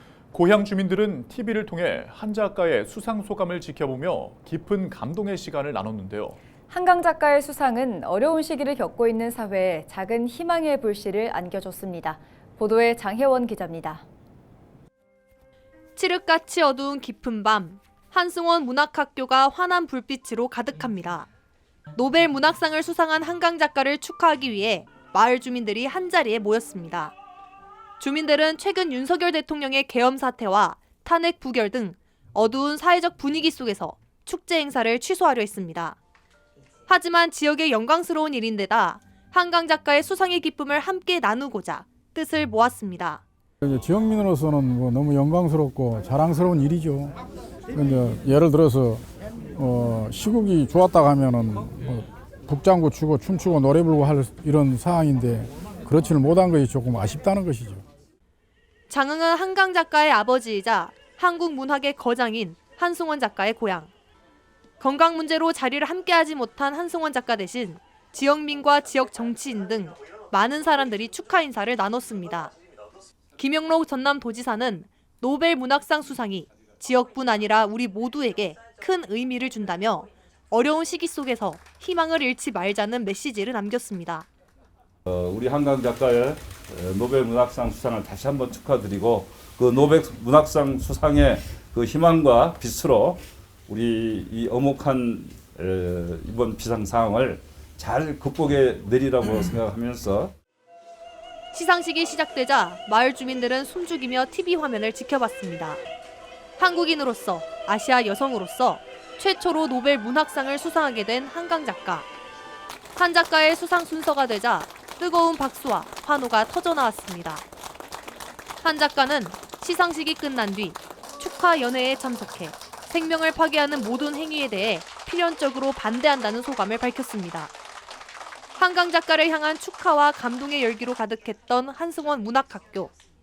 고향 주민들은 TV를 통해 한 작가의 수상 소감을 지켜보며 깊은 감동의 시간을 나눴는데요. 한강 작가의 수상은 어려운 시기를 겪고 있는 사회에 작은 희망의 불씨를 안겨줬습니다. 보도에 장혜원 기자입니다. 칠흑같이 어두운 깊은 밤, 한승원 문학학교가 환한 불빛으로 가득합니다. 노벨 문학상을 수상한 한강 작가를 축하하기 위해 마을 주민들이 한자리에 모였습니다. 주민들은 최근 윤석열 대통령의 계엄 사태와 탄핵 부결 등 어두운 사회적 분위기 속에서 축제 행사를 취소하려 했습니다. 하지만 지역의 영광스러운 일인데다 한강 작가의 수상의 기쁨을 함께 나누고자 뜻을 모았습니다. 지역민으로서는 뭐 너무 영광스럽고 자랑스러운 일이죠. 예를 들어서 어, 시국이 좋았다 하면은 뭐 북장구 추고 춤추고 노래 부르고 할 이런 상황인데 그렇지는 못한 것이 조금 아쉽다는 것이죠. 장흥은 한강 작가의 아버지이자 한국 문학의 거장인 한승원 작가의 고향. 건강 문제로 자리를 함께하지 못한 한승원 작가 대신 지역민과 지역 정치인 등 많은 사람들이 축하 인사를 나눴습니다. 김영록 전남 도지사는 노벨 문학상 수상이 지역뿐 아니라 우리 모두에게 큰 의미를 준다며 어려운 시기 속에서 희망을 잃지 말자는 메시지를 남겼습니다. 어, 우리 한강 작가의 에, 노벨 문학상 수상을 다시 한번 축하드리고 그 노벨 문학상 수상의 그 희망과 빛으로 우리 이 엄혹한 에, 이번 비상 상황을 잘 극복해 내리라고 생각하면서 시상식이 시작되자 마을 주민들은 숨죽이며 TV 화면을 지켜봤습니다. 한국인으로서 아시아 여성으로서 최초로 노벨 문학상을 수상하게 된 한강 작가. 한 작가의 수상 순서가 되자 뜨거운 박수와 환호가 터져 나왔습니다. 한 작가는 시상식이 끝난 뒤 축하 연회에 참석해 생명을 파괴하는 모든 행위에 대해 필연적으로 반대한다는 소감을 밝혔습니다. 한강 작가를 향한 축하와 감동의 열기로 가득했던 한승원 문학학교.